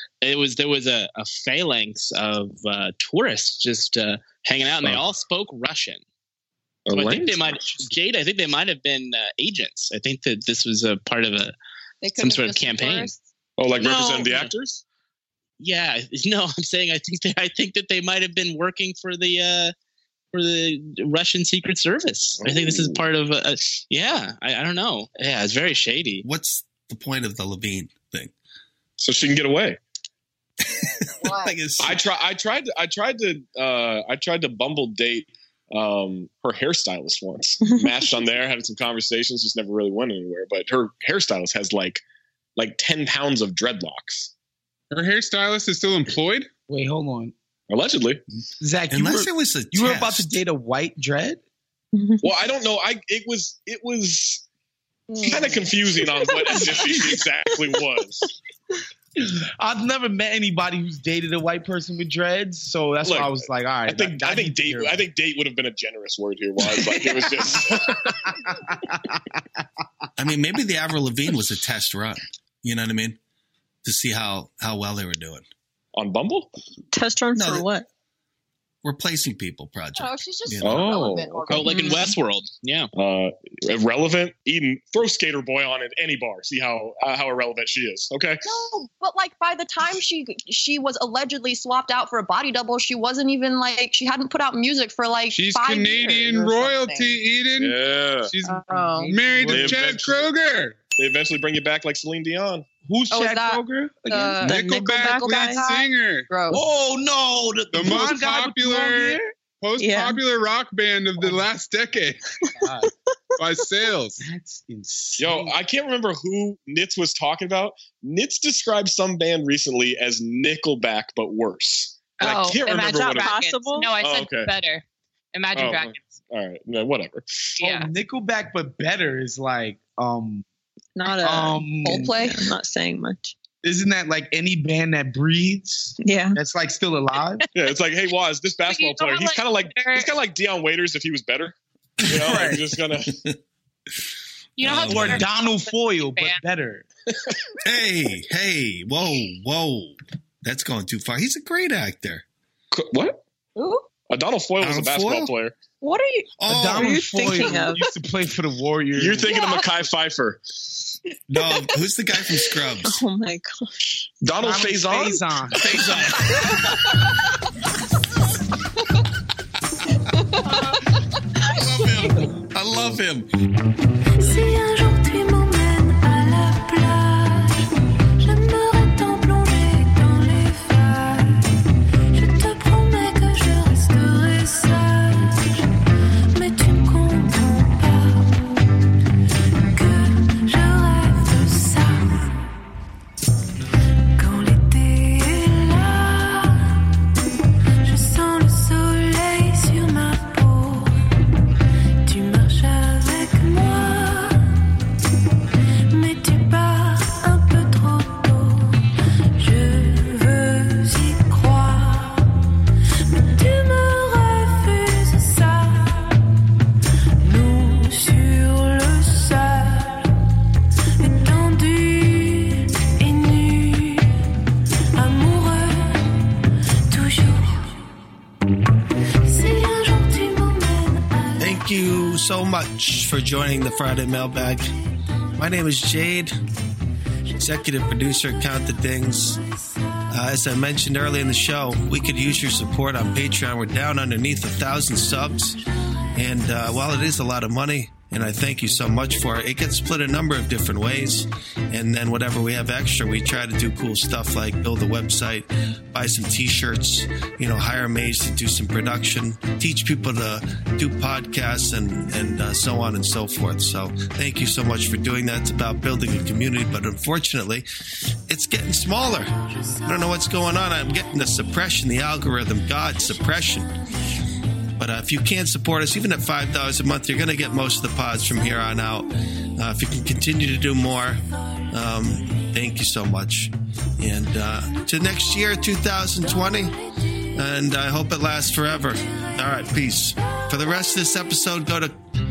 it was there was a, a phalanx of uh, tourists just uh, hanging out, and they Oh. all spoke Russian. So I think they might, Jade. I think they might have been uh, agents. I think that this was a part of a They some sort of campaign. Oh, like representing the actors? Yeah, I- no, I'm saying I think that I think that they might have been working for the uh, for the Russian Secret Service. I think this is part of a, a yeah. I, I don't know. Yeah, it's very shady. What's the point of the Levine thing? So she can get away. I try. I tried. To, I tried to. Uh, I tried to bumble date um, her hairstylist once. Matched on there, had some conversations, just never really went anywhere. But her hairstylist has like like ten pounds of dreadlocks. Her hairstylist is still employed. Wait, hold on. Allegedly, Zach, you Unless were, it was a you were about to date a white dread. well, I don't know. I it was it was kind of confusing on what ethnicity she exactly was. I've never met anybody who's dated a white person with dreads, so that's why I was like, all right. I think I, think date I think date would have been a generous word here. Was like it was just I mean, maybe the Avril Levine was a test run. You know what I mean? To see how how well they were doing on Bumble. Test run No, for the- what? Replacing people project. Oh, she's just you know? Mm-hmm. Oh, Oh, like in Westworld. Yeah. Uh, irrelevant. Eden, throw Skater Boy on at any bar. See how uh, how irrelevant she is. Okay. No, but like by the time she she was allegedly swapped out for a body double, she wasn't even like she hadn't put out music for like She's five Canadian years or royalty, something. Eden. Yeah. She's Oh. married They to Chad Kroger. They eventually bring you back like Celine Dion. Who's Oh, Chad Kroger? again? the Uh, Nickelback, lead singer. Gross. Oh no, the, the, blonde most guy with the long popular, hair? most Yeah. Oh. popular rock band of the last decade God. by sales. That's insane. Yo, I can't remember who Nitz was talking about. Nitz described some band recently as Nickelback, but worse. And Oh, Oh, I can't remember imagine what it was. Dragons. No, I Oh, said okay. better. Imagine Oh, Dragons. All right, no, whatever. Yeah. Oh, Nickelback, but better is like um, Not a Um, Coldplay. I'm not saying much. isn't that like any band that breathes? Yeah, that's like still alive. Yeah, it's like, hey, Waz, this basketball player, he's kind of like he's kind of like Deion Waiters if he was better. You know, like, just gonna. You know how or Twitter- Donald Foyle, but better. hey, hey, whoa, whoa. That's going too far. He's a great actor. What? Who? Uh, Donald Foyle was a Donald basketball Foyle? player. What are you? Oh, what are you thinking of? used to play for the Warriors. You're thinking Yeah. of Mackay Pfeiffer. No, who's the guy from Scrubs? Oh my god! Donald, Faison? I love him. Si un jour tu m'emmènes à la plage, j'aimerais t'en plonger dans les vagues. Je te promets que je resterai sage, mais tu ne comprends pas que je rêve de ça. Quand l'été est là, je sens le soleil sur ma peau. Tu marches avec moi, mais tu pars un peu trop tôt. Je veux y croire, mais tu me refuses ça. Nous sur le sol, étendus et nus, amoureux toujours. Si un jour tu m'emmènes Thank you so much for joining the Friday Mailbag. My name is Jade, executive producer at Count the Things. Uh, as I mentioned earlier in the show, we could use your support on Patreon. We're down underneath a thousand subs, and uh, while it is a lot of money, and I thank you so much for it, it gets split a number of different ways. And then whatever we have extra, we try to do cool stuff like build a website, buy some t-shirts, you know, hire maids to do some production, teach people to do podcasts and, and uh, so on and so forth. So thank you so much for doing that. It's about building a community, but unfortunately it's getting smaller. I don't know what's going on. I'm getting the suppression, the algorithm, God suppression. But uh, if you can support us, even at five dollars a month, you're going to get most of the pods from here on out. Uh, if you can continue to do more, um, thank you so much. And uh, to next year, 2020, and I hope it lasts forever. All right, peace. For the rest of this episode, go to